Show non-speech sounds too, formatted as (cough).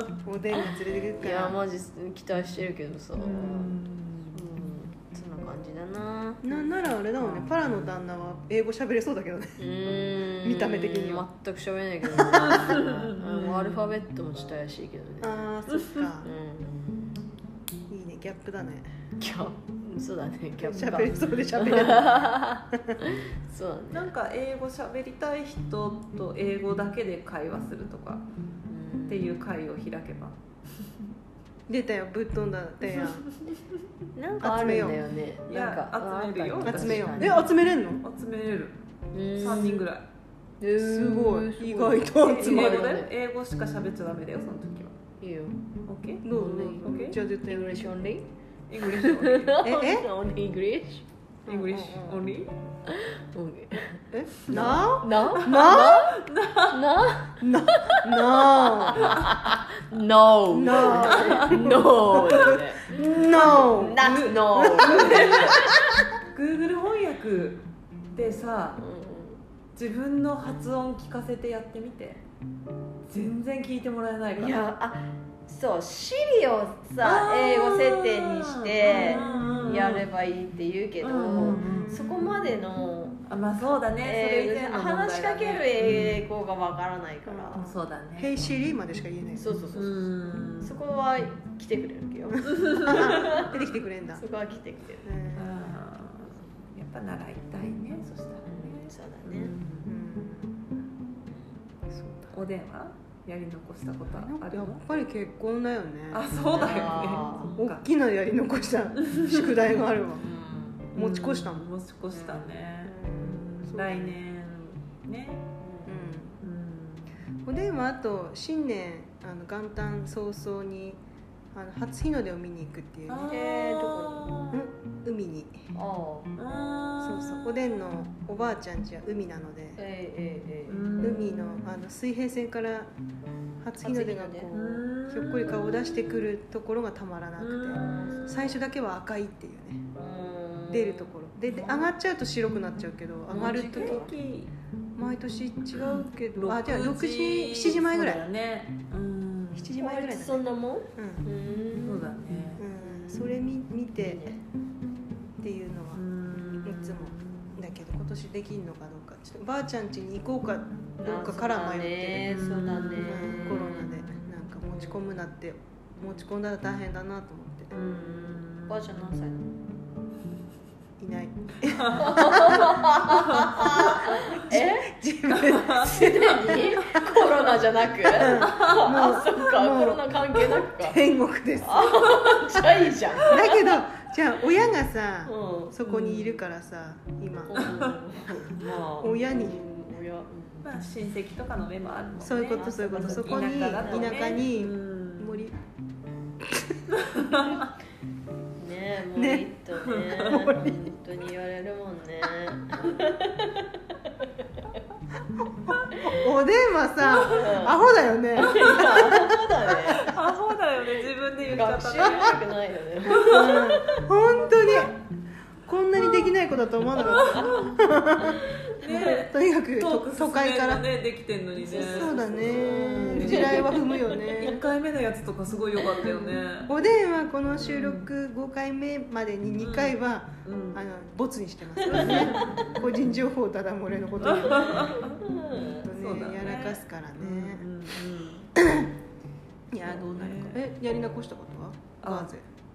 おでんに連れてくる (laughs) かいやらマジ期待してるけどさ、う、うんんそんな感じだななんならあれだもんねパラの旦那は英語喋れそうだけどねうん見た目的には全く喋れないけど、ね、もうアルファベットもちょっと怪しいけどねあーそっかうんいいねギャップだねギャップそうだねギャップ喋がれそうで喋れないそうだなねんか英語喋りたい人と英語だけで会話するとかうんっていう会を開けば出たよぶっ飛んだ提案なんかあるんだよね集めようなんかいや集めるよあっ集めようた確かえ集めれんの集めれるにうん3人ぐらいえーすごいすご意外とえ集まま英るる語だよ英語しか喋っちゃダメだよその時は。いいよ OK? どうぞどオうッケぞーじゃあ絶対 English only? 英語でしょえ Only English? English うん only? えなななななな No な (laughs) No だね No Not No Google 翻訳でさ自分の発音聞かせてやってみて全然聞いてもらえないからいやあそう Siri をさあー英語設定にしてうんうんうんやればいいって言うけどうんうんそこまでのあまあそうだね、えそれ以前ーの問題だ話ねしかける英語がわからないかうんらそうだね Hey Siri までしか言えないそうそうそううーんそこは来てくれるけどあ出てきてくれんだそこは来てくれるうんあーやっぱ習いたいねそしたらうんね、そうだうねうんんおでんはやり残したことなんかあるやっのぱり結婚だよねあそうだよねあーそっ大かきなやり残した宿題があるわうん持ち越したもん持ち越したね、うんそうだね来年ねううんんおでんはあと新年あの元旦早々にあの初日の出を見に行くっていうねえーどこ海にああそうそうおでんのおばあちゃん家は海なのでええええええ海のあの水平線から初日の出がこうひょっこり顔を出してくるところがたまらなくて最初だけは赤いっていうねうん出るところでで上がっちゃうと白くなっちゃうけど上がる時同時毎年違うけどあじゃあ6時7時前ぐらいねうん7時一前ぐらいだねそんなもうんんそうだねうんそれ見見てっていうのはうんいつもだけど今年できんのかどうかちょっとばあちゃん家に行こうかどっかから迷ってるそうだる、うんねコロナでなんか持ち込むなって持ち込んだら大変だなと思ってうんばあちゃん何歳なのいない (laughs) え自分すでにコロナじゃなくあそっかもうコロナ関係なくか天国ですだじゃあいいじゃんけどじゃあ親がさうんうんそこにいるからさ今まあ親にうん親うんまあ親戚とかの目もあるもんねそういうことそういうことそこに田舎だとね田舎にうん森ねえもういいとね本当に言われるもんねおでんはさうんアホだよねそうだねアホだよね自分で言っちゃっ学習たね能力ないよねうん本当にこんなにできない子だと思わなかっねたとにかくトーク都会から進めんとねできてんのにねそうだね地雷は踏むよ1ね回目のやつとかすごい良かったよね (laughs) おでんはこの収録5回目までに2回は、うんあのボツにしてますからね (laughs) 個人情報をただ漏れのことに、ねそうだねやらかすからね、うんうんいやどうなるかそうねえやり残したことはあガーゼ